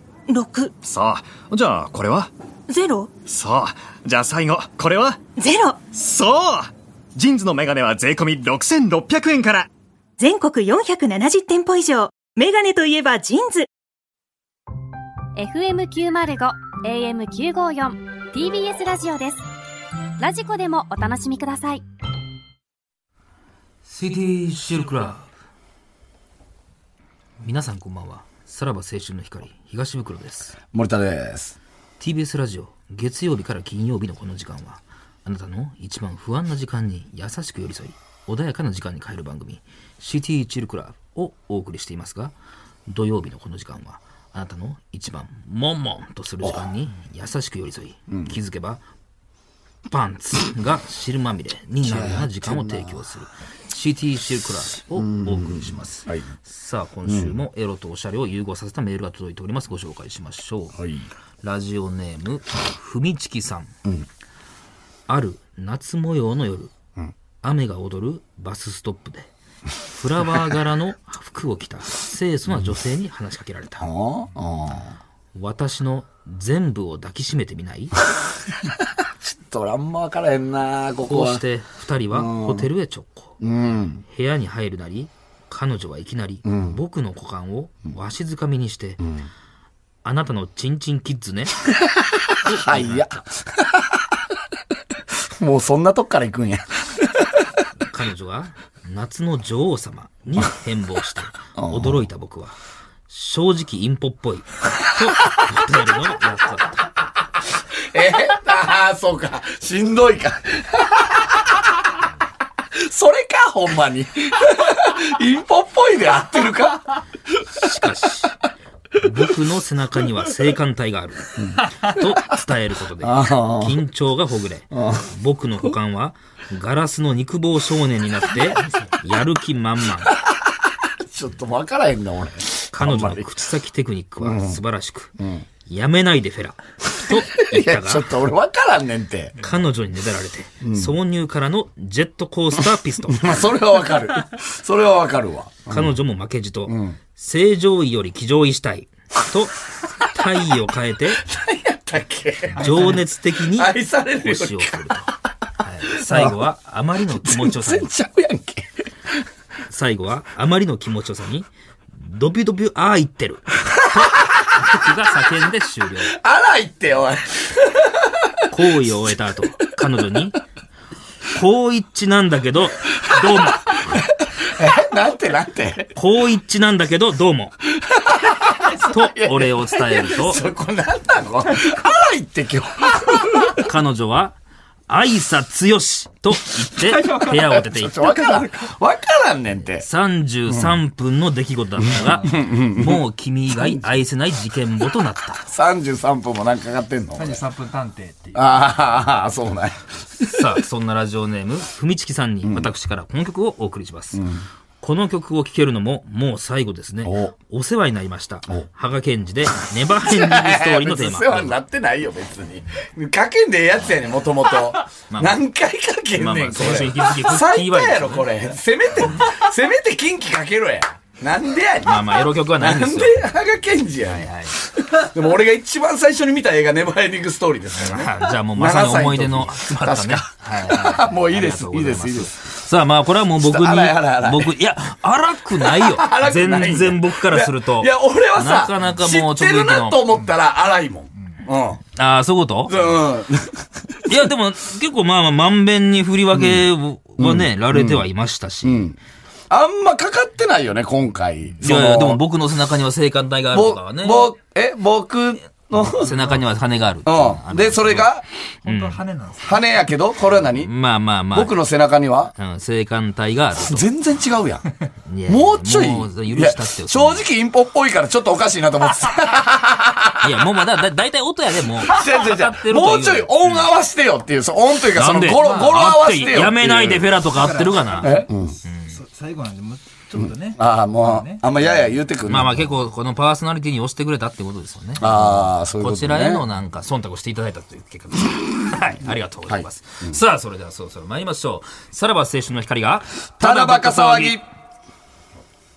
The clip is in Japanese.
6さあ、じゃあ、これはゼロさあ、じゃあ最後、これはゼロそうジンズのメガネは税込み6600円から全国470店舗以上メガネといえばジーンズ FM905 AM954 TBS ラジオですラジコでもお楽しみくださいシティシルクラブ皆さんこんばんはさらば青春の光東袋です森田です。 TBS ラジオ月曜日から金曜日のこの時間はあなたの一番不安な時間に優しく寄り添い穏やかな時間に変える番組「シティチルクラブ」をお送りしていますが土曜日のこの時間はあなたの一番モンモンとする時間に優しく寄り添い、気づけばパンツが汁まみれになるような時間を提供する CT シルクラブをお送りします、はいさあ今週もエロとおしゃれを融合させたメールが届いておりますご紹介しましょう、はいラジオネームふみちきさん、ある夏模様の夜、雨が踊るバスストップでフラワー柄の服を着た清楚な女性に話しかけられた、あーあ私の全部を抱きしめてみないー。ドラマ分からへんなこここうは。して2人はホテルへ直行うん。部屋に入るなり彼女はいきなり僕の股間をわしづかみにして、あなたのチンチンキッズねはい、いや。 もうそんなとこから行くんや。彼女が夏の女王様に変貌して驚いた僕は正直インポっぽいと答えるのがやつだったえ ああ、そうか。しんどいか。 それか、ほんまに。 インポっぽいで合ってるかしかし僕の背中には性感帯がある、と伝えることで緊張がほぐれ僕の股間はガラスの肉棒少年になってやる気満々ちょっと分からへんな、俺。彼女の口先テクニックは素晴らしく、やめないでフェラ、と言っいや、た ちょがっ、と俺分からんねんて。 彼女にねだられて、挿入からのジェットコースターピストン。まあ、それは分 かる。それは分かるわ。彼女も負けじと、正常位より気乗位したい、と、体位を変え て、何やったっけ情熱的に愛されるより腰を振ると。はい最後は、あまりの気持ちよさ全に 然、ちゃうやんけ。最後は、あまりの気持ちよさに、ドビュドビュあー言ってる、と、僕が叫んで終了。あら、言ってよ、おい。 行為を終えた後、彼女に、高一致なんだけど、どうも。えなんてなんて。高一致なんだけど、どうも。と、お礼を伝えると、そこなんなのあら、言って今日。彼女は、愛さ強しと言って、部屋を出てちいょっっとた。分 からん。分からんねんて。 33分の出来事だったが、もう君以外愛せない事件簿となった。 33分もなんかかかってんの俺3分探偵っていうああ、そうなんや。さあ、そんなラジオネーム、ふみちきさんに私からこの曲をお送りします。この曲を聴けるのももう最後ですね。おお世話になりました。羽賀健二でネバーヘンディングストーリーのテー 別に世話にマ。なってないよ、別に。かけんでええやつやねん、もともと。 まあ何回かけんまあまねあん、こ先週れに引き続き。最多やろ、キーワこれ。せめ て、せめて近畿かけろや。なんでやねん。まあまあ、エロ曲はないんでなんすでよ。羽賀健二やねん。はいでも俺が一番最初に見た映画、ネバーエンディングストーリーです からね。じゃあもうまさに思い出の集まったね。はいはもういいですありがとうござまいいですいいですさあまあこれはもう僕にちょっと荒い荒い荒い、僕、いや、荒くないよ 荒。くない全然僕からすると。いや、俺はさ、なかなかもう知ってるなと思ったら荒いもん。うああ、そういうことん。うん。いや、でも、結構まあまあ、まんべんに振り分けはね、られてはいましたし。あんまかかってないよね、今回。いやいや、そのでも、僕の背中には性感帯があるとかはね。ぼ、ぼ、え、僕の、背中には羽があるっていうのはあうのん。で、それが、本当は羽なんですよ羽やけど、これは何まあまあまあ。僕の背中にはうん、性感帯がある全然違うやん。と。いやもうちょい。もう許いやしたってよ 正直インポっぽいからちょっとおかしいなと思ってた。いや、もうまだ、だ、だいたい音やで、もう。 違う違かうかって違う。るともうちょい音合わせてよっていう、その音というかその語呂、語呂合わせてよっていう。やめないでフェラとか合ってるかな。えそ最後なんで、もうちょっとね。ああ、もう、あんまやや言うてくるまな。あまあ結構、このパーソナリティに押してくれたってことですよね。ああ、そういうこ、ことちね。らへのなんか忖度をしていただいたという結果 です。はい、ありがとうございます。さあ、それではそろそろ参りましょう。さらば青春の光が、ただバカ騒ぎ。